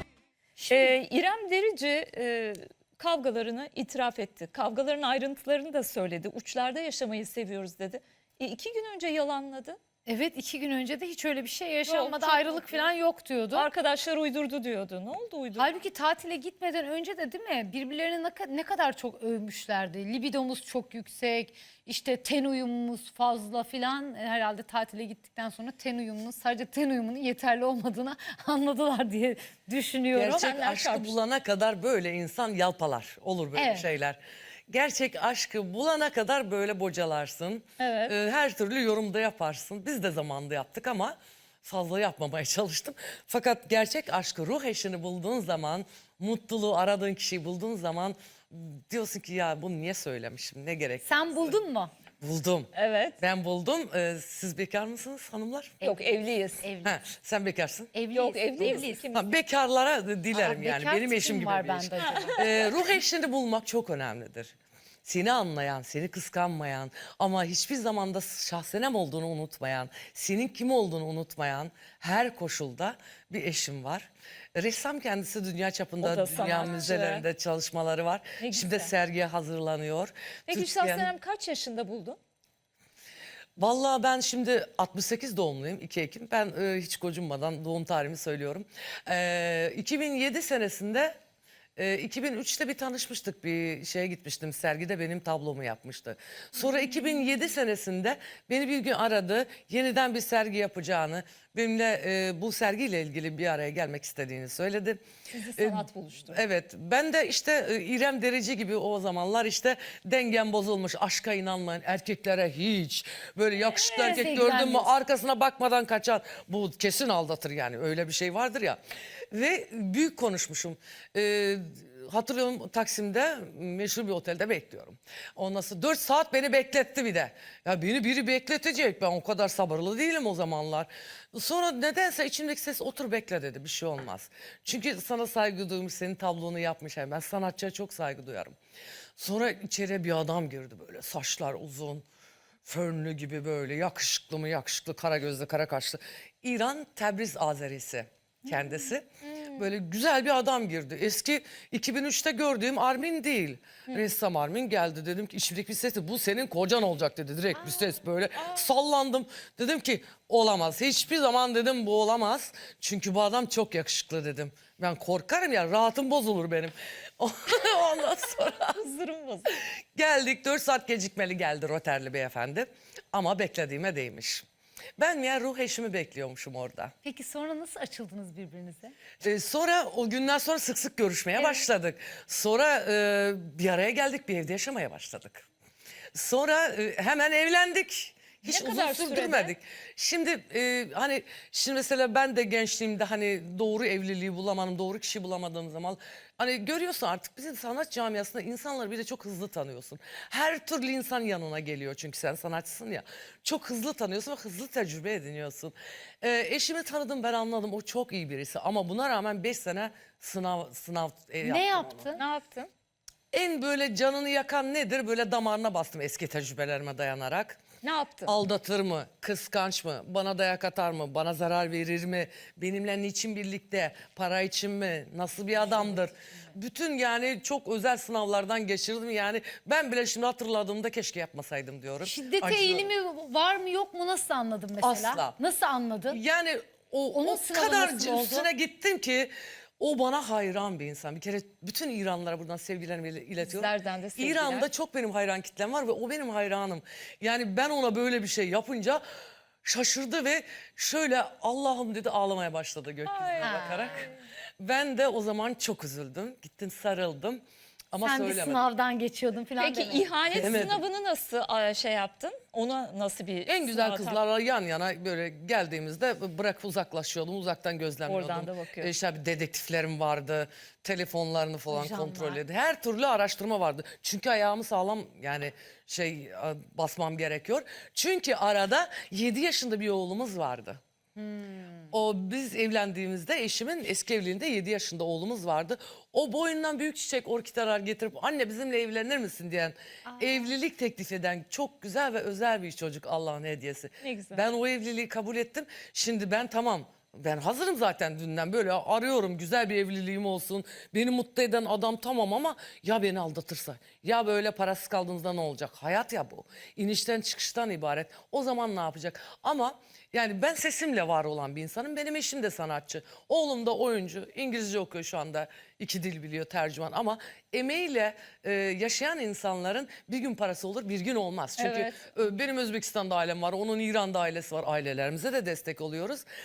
Ee, İrem Derici e, kavgalarını itiraf etti. Kavgaların ayrıntılarını da söyledi. Uçlarda yaşamayı seviyoruz dedi. E, iki gün önce yalanladı. Evet iki gün önce de hiç öyle bir şey yaşanmadı. çok Ayrılık mutlu. falan yok diyordu. Arkadaşlar uydurdu diyordu. Ne oldu uydurdu? Halbuki tatile gitmeden önce de değil mi birbirlerini ne, ka- ne kadar çok övmüşlerdi. Libidomuz çok yüksek, işte ten uyumumuz fazla filan. E, Herhalde tatile gittikten sonra ten uyumunun sadece ten uyumunun yeterli olmadığını anladılar diye düşünüyorum. Gerçek Senler aşkı çarpıştı. bulana kadar böyle insan yalpalar. Olur böyle Evet. şeyler. Gerçek aşkı bulana kadar böyle bocalarsın. Evet. Ee, her türlü yorumda yaparsın. Biz de zamanında yaptık ama fazla yapmamaya çalıştım. Fakat gerçek aşkı, ruh eşini bulduğun zaman, mutluluğu aradığın kişiyi bulduğun zaman diyorsun ki ya bunu niye söylemişim, ne gerek? Sen buldun mu? Buldum. Evet. Ben buldum. Ee, siz bekar mısınız hanımlar? Yok evliyiz. Evli. Ha, sen bekarsın. Evliyiz. Yok evliyiz. Evliyiz. Ha, bekarlara da dilerim Aa, yani. bekar Benim tipim eşim gibi var bir bende eş. acaba. Ee, ruh eşini bulmak çok önemlidir. Seni anlayan, seni kıskanmayan ama hiçbir zamanda şahsenem olduğunu unutmayan, senin kim olduğunu unutmayan her koşulda bir eşim var. Ressam kendisi dünya çapında da dünya sanatçı. müzelerinde çalışmaları var. Ne Şimdi güzel. sergiye hazırlanıyor. Peki Türkiye'nin- Şahsenem kaç yaşında buldun? Vallahi ben şimdi 68 doğumluyum 2 Ekim. Ben e, hiç gocunmadan doğum tarihimi söylüyorum. E, 2007 senesinde e, 2003'te bir tanışmıştık bir şeye gitmiştim sergide benim tablomu yapmıştı. Sonra 2007 senesinde beni bir gün aradı yeniden bir sergi yapacağını benimle e, bu sergiyle ilgili bir araya gelmek istediğini söyledi. Sizi E, sanat buluştu. Evet ben de işte e, İrem Derici gibi o zamanlar işte dengem bozulmuş aşka inanmayan erkeklere hiç böyle yakışıklı Evet, erkek gördün mü arkasına bakmadan kaçan bu kesin aldatır yani öyle bir şey vardır ya. Ve büyük konuşmuşum. Ee, hatırlıyorum Taksim'de meşhur bir otelde bekliyorum. Ondan sonra 4 saat beni bekletti bir de. Ya beni biri bekletecek ben o kadar sabırlı değilim o zamanlar. Sonra nedense içimdeki ses otur bekle dedi bir şey olmaz. Çünkü sana saygı duymuş senin tablonu yapmış. Yani ben sanatçıya çok saygı duyarım. Sonra içeriye bir adam girdi böyle saçlar uzun. Fönlü gibi böyle yakışıklı mı yakışıklı kara gözlü kara kaşlı. İran Tebriz Azerisi kendisi. Böyle güzel bir adam girdi. Eski 2003'te gördüğüm Armin değil. Ressam Armin geldi. Dedim ki içimdeki bir sesi bu senin kocan olacak dedi. Direkt bir ses böyle sallandım. Dedim ki olamaz. Hiçbir zaman dedim bu olamaz. Çünkü bu adam çok yakışıklı dedim. Ben korkarım ya rahatım bozulur benim. Ondan sonra Hızırım bozuldu. Geldik 4 saat gecikmeli geldi Roterli beyefendi. Ama beklediğime değmiş. Ben ya ruh eşimi bekliyormuşum orada. Peki sonra nasıl açıldınız birbirinize? Ee, sonra o günden sonra sık sık görüşmeye başladık. Sonra e, bir araya geldik bir evde yaşamaya başladık. Sonra e, hemen evlendik. Hiç Ne uzun kadar sürede? sürdürmedik. Şimdi e, hani şimdi mesela ben de gençliğimde hani doğru evliliği bulamadım, doğru kişi bulamadığım zaman hani görüyorsun artık bizim sanat camiasında insanları bir de çok hızlı tanıyorsun. Her türlü insan yanına geliyor çünkü sen sanatçısın ya. Çok hızlı tanıyorsun ve hızlı tecrübe ediniyorsun. E, eşimi tanıdım ben anladım o çok iyi birisi ama buna rağmen 5 sene sınav sınav e, Ne yaptım ona. yaptın? Ne yaptın? En böyle canını yakan nedir? Böyle damarına bastım eski tecrübelerime dayanarak. Ne yaptın? Aldatır mı? Kıskanç mı? Bana dayak atar mı? Bana zarar verir mi? Benimle niçin birlikte? Para için mi? Nasıl bir adamdır? Bütün yani çok özel sınavlardan geçirdim. Yani ben bile şimdi hatırladığımda keşke yapmasaydım diyorum. Şiddete Acıyorum. eğilimi var mı yok mu nasıl anladın mesela? Asla. Nasıl anladın? Yani o, Onun o sınavı kadar nasıl oldu? üstüne gittim ki o bana hayran bir insan. Bir kere bütün İranlılara buradan sevgilerimi ile- iletiyorum. Bizlerden de sevgiler. İran'da çok benim hayran kitlem var ve o benim hayranım. Yani ben ona böyle bir şey yapınca şaşırdı ve şöyle Allah'ım dedi ağlamaya başladı gökyüzüne bakarak. Ben de o zaman çok üzüldüm. Gittim sarıldım ama Sen bir söylemedim. sınavdan geçiyordun falan Peki deme. ihanet Demedim. sınavını nasıl şey yaptın? Ona nasıl bir En güzel sınava kızlarla yan yana böyle geldiğimizde bırak uzaklaşıyordum, uzaktan gözlemliyordum. Oradan da bakıyordun. E, işte bir dedektiflerim vardı, telefonlarını falan Ajanlar. kontrol ediyordu. Her türlü araştırma vardı. Çünkü ayağımı sağlam yani şey a, basmam gerekiyor. Çünkü arada 7 yaşında bir oğlumuz vardı. O biz evlendiğimizde eşimin eski evliliğinde 7 yaşında oğlumuz vardı. O boyundan büyük çiçek orkideler getirip anne bizimle evlenir misin diyen evlilik teklif eden çok güzel ve özel bir çocuk Allah'ın hediyesi. Ne güzel. Ben o evliliği kabul ettim. Şimdi ben tamam ben hazırım zaten dünden böyle arıyorum güzel bir evliliğim olsun. Beni mutlu eden adam tamam ama ya beni aldatırsa ya böyle parasız kaldığımızda ne olacak? Hayat ya bu. İnişten çıkıştan ibaret. O zaman ne yapacak? Ama yani ben sesimle var olan bir insanım. Benim eşim de sanatçı. Oğlum da oyuncu. İngilizce okuyor şu anda. iki dil biliyor tercüman ama emeğiyle e, yaşayan insanların bir gün parası olur bir gün olmaz. Çünkü Evet. e, benim Özbekistan'da ailem var. Onun İran'da ailesi var. Ailelerimize de destek oluyoruz.